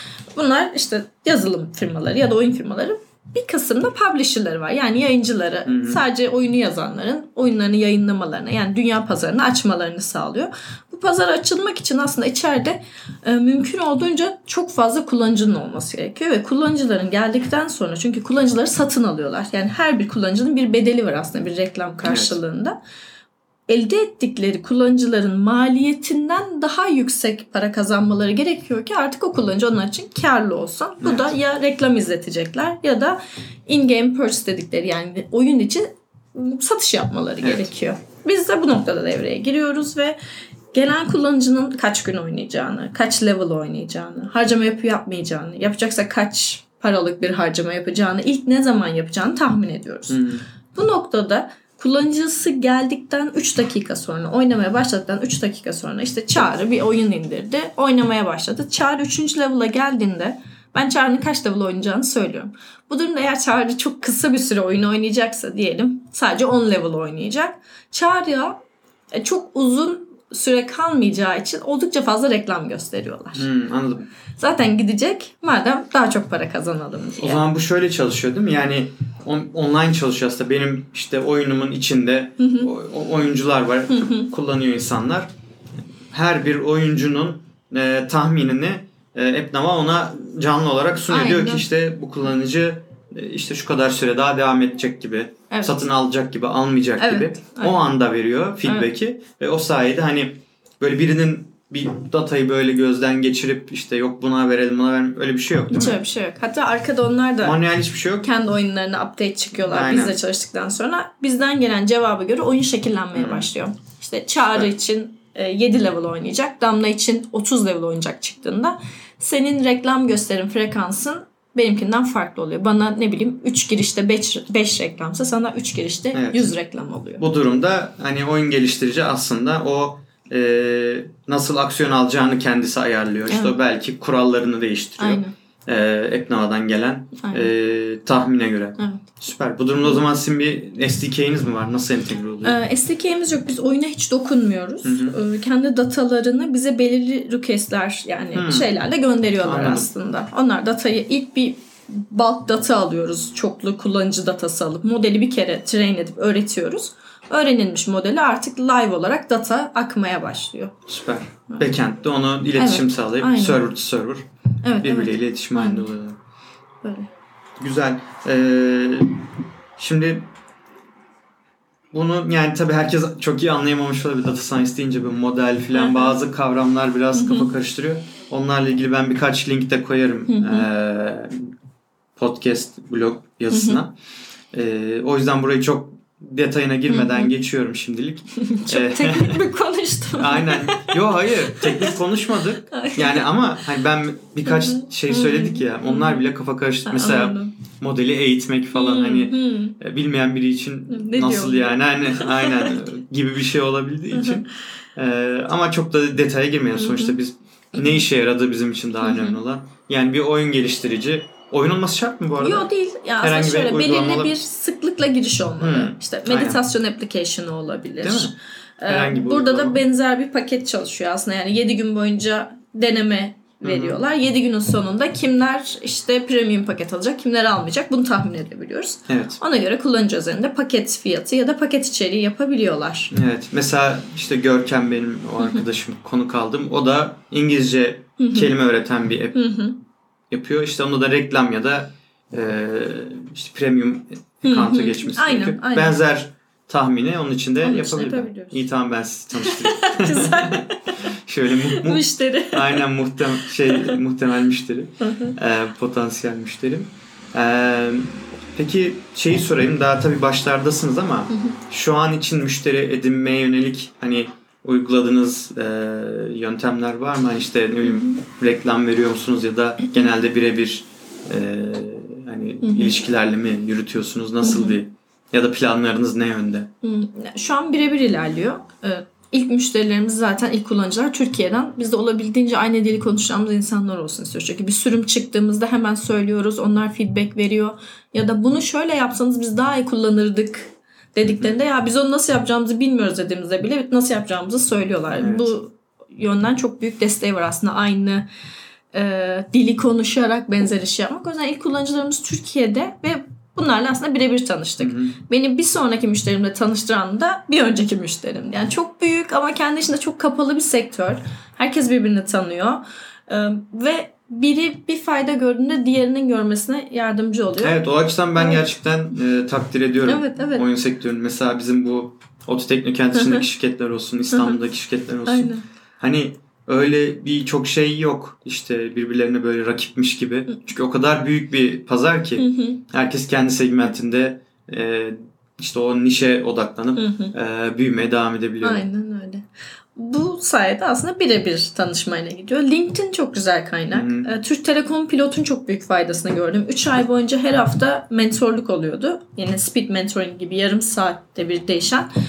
Bunlar işte yazılım firmaları ya da oyun firmaları. Bir kısımda publisher'ları var. Yani yayıncıları Hı hı. sadece oyunu yazanların oyunlarını yayınlamalarına yani dünya pazarını açmalarını sağlıyor. Bu pazar açılmak için aslında içeride e, mümkün olduğunca çok fazla kullanıcının olması gerekiyor ve kullanıcıların geldikten sonra çünkü kullanıcıları satın alıyorlar. Yani her bir kullanıcının bir bedeli var aslında bir reklam karşılığında. Elde ettikleri kullanıcıların maliyetinden daha yüksek para kazanmaları gerekiyor ki artık o kullanıcı onlar için karlı olsun. Bu Evet. da ya reklam izletecekler ya da in-game purchase dedikleri yani oyun için satış yapmaları Evet. gerekiyor. Biz de bu noktada devreye giriyoruz ve gelen kullanıcının kaç gün oynayacağını, kaç level oynayacağını, harcama yapıp yapmayacağını, yapacaksa kaç paralık bir harcama yapacağını, ilk ne zaman yapacağını tahmin ediyoruz. Hmm. Bu noktada kullanıcısı geldikten 3 dakika sonra, oynamaya başladıktan 3 dakika sonra işte Çağrı bir oyun indirdi, oynamaya başladı. Çağrı 3. level'a geldiğinde ben Çağrı'nın kaç level oynayacağını söylüyorum. Bu durumda eğer Çağrı çok kısa bir süre oyun oynayacaksa diyelim sadece 10 level oynayacak. Çağrı'ya e, çok uzun süre kalmayacağı için oldukça fazla reklam gösteriyorlar. Hmm, anladım. Zaten gidecek madem daha çok para kazanalım O diye. zaman bu şöyle çalışıyor değil mi? Yani on- online çalışıyor aslında. Benim işte oyunumun içinde o- o- oyuncular var. kullanıyor insanlar. her bir oyuncunun e, tahminini e, AppNava ona canlı olarak sunuyor. Aynen. Diyor ki işte bu kullanıcı e, işte şu kadar süre daha devam edecek gibi, Evet. satın alacak gibi, almayacak Evet, gibi. aynen. O anda veriyor feedback'i ve o sayede hani böyle birinin bir datayı böyle gözden geçirip işte yok buna verelim buna verelim öyle bir şey yok değil Hiç mi? öyle bir şey yok. Hatta arkada onlar da Manuel hiçbir şey yok. kendi oyunlarına update çıkıyorlar Aynen. bizle çalıştıktan sonra. Bizden gelen cevaba göre oyun şekillenmeye Hmm. başlıyor. İşte Çağrı Süper. için e, 7 level oynayacak. Damla için 30 level oynayacak çıktığında senin reklam gösterim frekansın benimkinden farklı oluyor. Bana ne bileyim 3 girişte 5, 5 reklamsa sana 3 girişte Evet. 100 reklam oluyor. Bu durumda hani oyun geliştirici aslında o e, nasıl aksiyon alacağını kendisi ayarlıyor. İşte Evet. belki kurallarını değiştiriyor. Aynen. E, AppNava'dan gelen Aynen. e, tahmine göre. Evet. Süper. Bu durumda o zaman sizin bir SDK'niz mi var? Nasıl entegre oluyor? Ee, SDK'miz yok. Biz oyuna hiç dokunmuyoruz. Hı Ee, Kendi datalarını bize belirli requestler yani Hı. şeylerle gönderiyorlar Anladım. aslında. Onlar datayı ilk bir bulk data alıyoruz. Çoklu kullanıcı datası alıp modeli bir kere train edip öğretiyoruz. Öğrenilmiş modeli artık live olarak data akmaya başlıyor. Süper. Backend'de onu iletişim Evet, sağlayıp aynen. server to server Evet, birbirleriyle evet. iletişim halinde oluyorlar. Böyle. Güzel. Ee, şimdi bunu yani tabii herkes çok iyi anlayamamış olabilir. Data science deyince bir model filan bazı kavramlar biraz kafa karıştırıyor. Onlarla ilgili ben birkaç link de koyarım ee, podcast blog yazısına. Ee, o yüzden burayı çok detayına girmeden geçiyorum şimdilik. Çok Ee, teknik bir konuştum. Aynen. Yo hayır. Teknik konuşmadık. Yani ama hani ben birkaç şey söyledik ya. Onlar bile kafa karıştı. Mesela Anladım. modeli eğitmek falan hani e, bilmeyen biri için Ne nasıl yani hani aynen gibi bir şey olabildiği için. Ee, ama çok da detaya hı. Sonuçta biz ne işe yaradığı bizim için daha önemli olan. Yani bir oyun geliştirici oyun olması şart mı bu arada? Yok değil. Ya Herhangi bir şöyle uygulama belirli olabilir. bir sıklıkla giriş olmalı. Hmm. İşte meditasyon application'ı olabilir. Değil mi? Ee, Herhangi bir Burada uygulama. da benzer bir paket çalışıyor aslında. Yani 7 gün boyunca deneme veriyorlar. 7 günün sonunda kimler işte premium paket alacak, kimler almayacak bunu tahmin edebiliyoruz. Evet. Ona göre kullanıcı üzerinde paket fiyatı ya da paket içeriği yapabiliyorlar. Evet. Mesela işte Görkem benim o arkadaşım konuk aldım. O da İngilizce kelime öğreten bir app. Yapıyor. İşte onda da reklam ya da e, işte premium account'a geçmesi Aynen, gerekiyor. aynen. Benzer tahmini onun için de yapabiliyoruz. İyi tamam ben sizi tanıştırayım. Güzel. Şöyle mu, mu- Müşteri. aynen muhtem şey muhtemel müşteri. E, potansiyel müşteri. E, peki şeyi sorayım daha tabii başlardasınız ama şu an için müşteri edinmeye yönelik hani uyguladığınız e, yöntemler var mı? İşte ne bileyim reklam veriyor musunuz ya da genelde birebir e, hani ilişkilerle mi yürütüyorsunuz? Nasıl bir ya da planlarınız ne yönde? Şu an birebir ilerliyor. Ee, İlk müşterilerimiz zaten ilk kullanıcılar Türkiye'den. Biz de olabildiğince aynı dili konuşacağımız insanlar olsun istiyoruz. Çünkü bir sürüm çıktığımızda hemen söylüyoruz. Onlar feedback veriyor. Ya da bunu şöyle yapsanız biz daha iyi kullanırdık dediklerinde ya biz onu nasıl yapacağımızı bilmiyoruz dediğimizde bile nasıl yapacağımızı söylüyorlar. Evet. Bu yönden çok büyük desteği var aslında aynı e, dili konuşarak benzer işi yapmak. O yüzden ilk kullanıcılarımız Türkiye'de ve bunlarla aslında birebir tanıştık. Hı hı. Beni bir sonraki müşterimle tanıştıran da bir önceki müşterim. Yani çok büyük ama kendi içinde çok kapalı bir sektör. Herkes birbirini tanıyor. Ee, ve biri bir fayda gördüğünde diğerinin görmesine yardımcı oluyor. Evet o açıdan ben gerçekten e, takdir ediyorum Evet, evet. oyun sektörünü. Mesela bizim bu Ototekno içindeki şirketler olsun, İstanbul'daki şirketler olsun. Aynen. Hani öyle bir çok şey yok. İşte birbirlerine böyle rakipmiş gibi. Çünkü o kadar büyük bir pazar ki herkes kendi segmentinde e, işte o nişe odaklanıp e, büyümeye devam edebiliyor. Aynen öyle. Bu sayede aslında birebir tanışmayla gidiyor. LinkedIn çok güzel kaynak. Hı Ee, Türk Telekom Pilot'un çok büyük faydasını gördüm. 3 ay boyunca her hafta mentorluk oluyordu. Yine speed mentoring gibi yarım saatte bir değişen